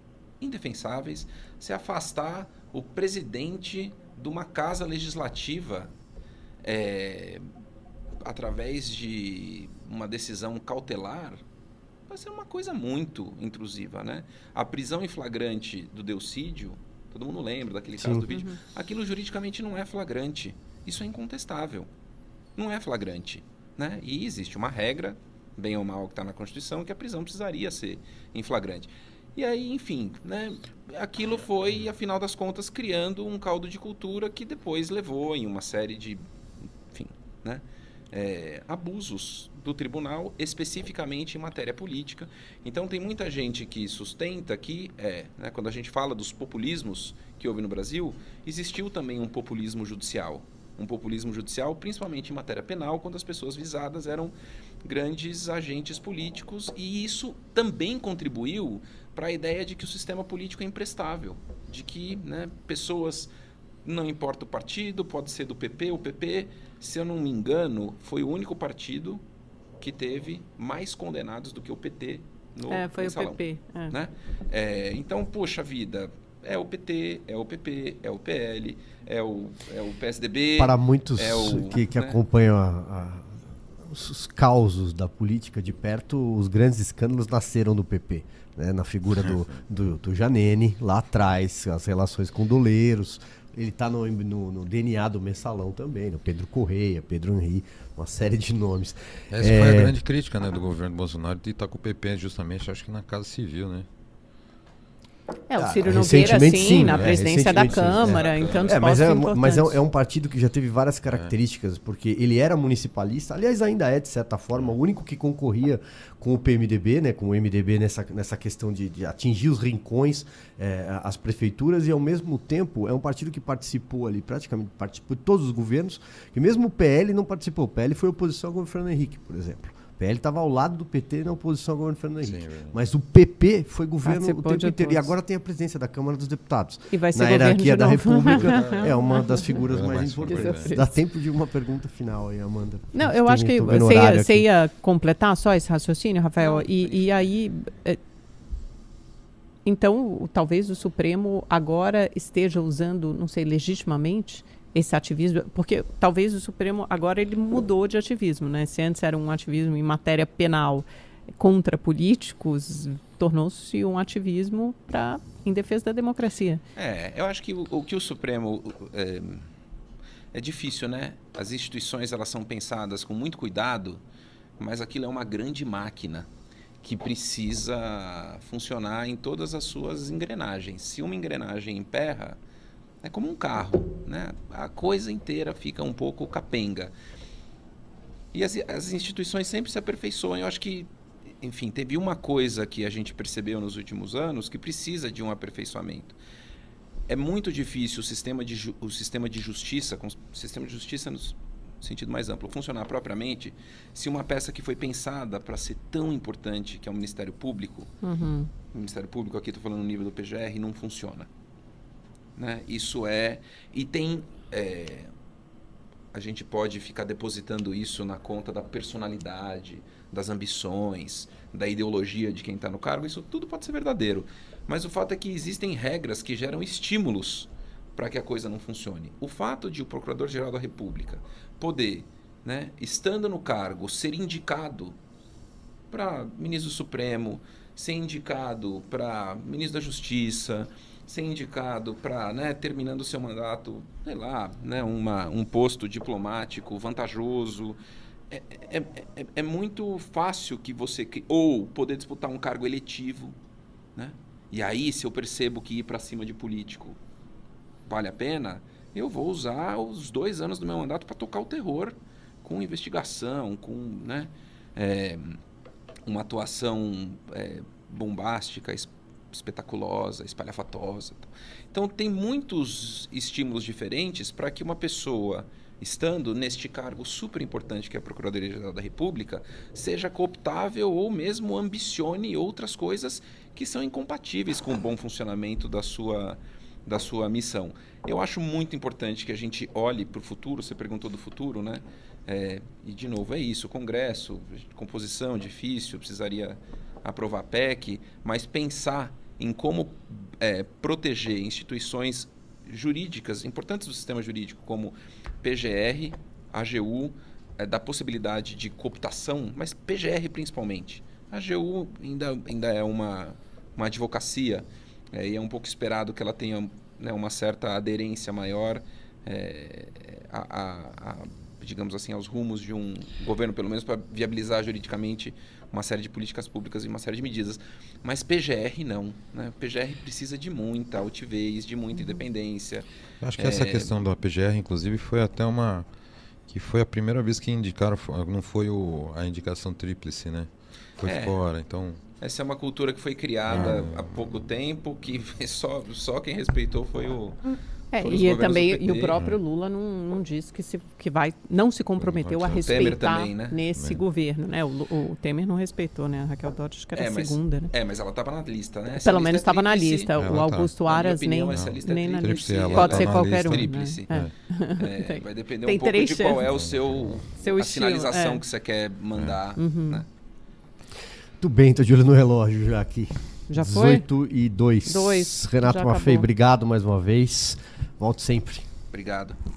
indefensáveis, se afastar o presidente de uma casa legislativa é, através de uma decisão cautelar, vai ser uma coisa muito intrusiva, né? A prisão em flagrante do Delcídio, todo mundo lembra daquele Sim. caso do vídeo, uhum. aquilo juridicamente não é flagrante. Isso é incontestável. Não é flagrante, né? E existe uma regra, bem ou mal que está na Constituição, que a prisão precisaria ser em flagrante. E aí, enfim, né, aquilo foi, afinal das contas, criando um caldo de cultura que depois levou em uma série de né? É, abusos do tribunal, especificamente em matéria política. Então, tem muita gente que sustenta que, é, né, quando a gente fala dos populismos que houve no Brasil, existiu também um populismo judicial. Um populismo judicial, principalmente em matéria penal, quando as pessoas visadas eram grandes agentes políticos, e isso também contribuiu para a ideia de que o sistema político é imprestável, de que né, pessoas, não importa o partido, pode ser do PP, o PP se eu não me engano, foi o único partido que teve mais condenados do que o PT no É, foi no o salão, PP. É. Né? É, então, poxa vida, é o PT, é o PP, é o PL, é o, é o PSDB. Para muitos é o, que, que né? acompanham a, a, os causos da política de perto, os grandes escândalos nasceram do PP. Né? Na figura do, do, do Janene, lá atrás, as relações com doleiros, ele está no, no, no, DNA do Mensalão também, no Pedro Correia, Pedro Henri, uma série de nomes. Essa é... foi a grande crítica né, do governo Bolsonaro de estar com o PP justamente, acho que na Casa Civil, né? É, o ah, Ciro Nogueira, sim, sim, na é, presidência da Câmara, sim, é. então é, mas, é, mas é, é, um partido que já teve várias características, porque ele era municipalista, aliás, ainda é, de certa forma, o único que concorria com o PMDB, né, com o MDB nessa, nessa questão de, de atingir os rincões, é, as prefeituras, e ao mesmo tempo é um partido que participou ali, praticamente participou de todos os governos, e mesmo o PL não participou. O PL foi oposição ao governo Fernando Henrique, por exemplo. PL estava ao lado do PT na oposição ao governo Fernando Henrique. Sim, Mas o PP foi governo Participou o tempo inteiro. E agora tem a presidência da Câmara dos Deputados. E vai ser na hierarquia da República, é uma das figuras é mais, mais importantes. Dá tempo de uma pergunta final aí, Amanda. Não, eu acho que você ia, você ia, completar só esse raciocínio, Rafael. Não, e, e aí. É, então, talvez o Supremo agora esteja usando, não sei, legitimamente, esse ativismo, porque talvez o Supremo agora ele mudou de ativismo, né? Se antes era um ativismo em matéria penal contra políticos, tornou-se um ativismo para em defesa da democracia. É, eu acho que o, o que o Supremo é, é difícil, né? As instituições elas são pensadas com muito cuidado, mas aquilo é uma grande máquina que precisa funcionar em todas as suas engrenagens. Se uma engrenagem emperra, é como um carro, né? A coisa inteira fica um pouco capenga. E as, as instituições sempre se aperfeiçoam. Eu acho que, enfim, teve uma coisa que a gente percebeu nos últimos anos que precisa de um aperfeiçoamento. É muito difícil o sistema de, o sistema de justiça, o sistema de justiça no sentido mais amplo, funcionar propriamente se uma peça que foi pensada para ser tão importante, que é o Ministério Público, uhum. o Ministério Público, aqui estou falando no nível do PGR, não funciona. Né? Isso é. E tem. É, a gente pode ficar depositando isso na conta da personalidade, das ambições, da ideologia de quem está no cargo. Isso tudo pode ser verdadeiro. Mas o fato é que existem regras que geram estímulos para que a coisa não funcione. O fato de o Procurador-Geral da República poder, né, estando no cargo, ser indicado para ministro do Supremo, ser indicado para ministro da Justiça, ser indicado para, né, terminando o seu mandato, sei lá, né, uma, um posto diplomático vantajoso. É, é, é, é, muito fácil que você. Ou poder disputar um cargo eletivo. Né? E aí, se eu percebo que ir para cima de político vale a pena, eu vou usar os dois anos do meu mandato para tocar o terror com investigação, com né, é, uma atuação é, bombástica, espetaculosa, espalhafatosa. Então, tem muitos estímulos diferentes para que uma pessoa, estando neste cargo super importante que é a Procuradoria-Geral da República, seja cooptável ou mesmo ambicione outras coisas que são incompatíveis com o bom funcionamento da sua, da sua missão. Eu acho muito importante que a gente olhe para o futuro, você perguntou do futuro, né? É, e, de novo, é isso, Congresso, composição difícil, precisaria aprovar PEC, mas pensar em como é, proteger instituições jurídicas importantes do sistema jurídico, como PGR, AGU, é, da possibilidade de cooptação, mas PGR principalmente. A AGU ainda, ainda é uma, uma advocacia é, e é um pouco esperado que ela tenha né, uma certa aderência maior é, a, a, a, digamos assim, aos rumos de um governo, pelo menos para viabilizar juridicamente uma série de políticas públicas e uma série de medidas. Mas PGR não. Né? PGR precisa de muita altivez, de muita independência. Eu acho que é... essa questão da PGR, inclusive, foi até uma. que foi a primeira vez que indicaram, não foi o, a indicação tríplice, né? Foi é. fora, então. Essa é uma cultura que foi criada ah. há pouco tempo, que só, só quem respeitou foi o, é, e também e o próprio Lula não, não disse que, se, que vai não se comprometeu a respeitar também, né? nesse é. governo, né? O, o, Temer não respeitou, né? A Raquel Dodge acho que era é, a segunda, né? É, mas ela estava na lista, né? Essa Pelo lista menos estava na lista. Ela o tá. Augusto tá. Aras opinião, nem, é nem na lista. Pode tá ser qualquer um. Tríplice. Né? É. É, vai depender Tem um pouco de qual é o seu, seu a estilo, sinalização que você quer mandar, uhum. né? Muito bem, tô de olho no relógio já aqui. Já foi? 18 e 2. 2. Renato Maffei, obrigado mais uma vez. Volto sempre. Obrigado.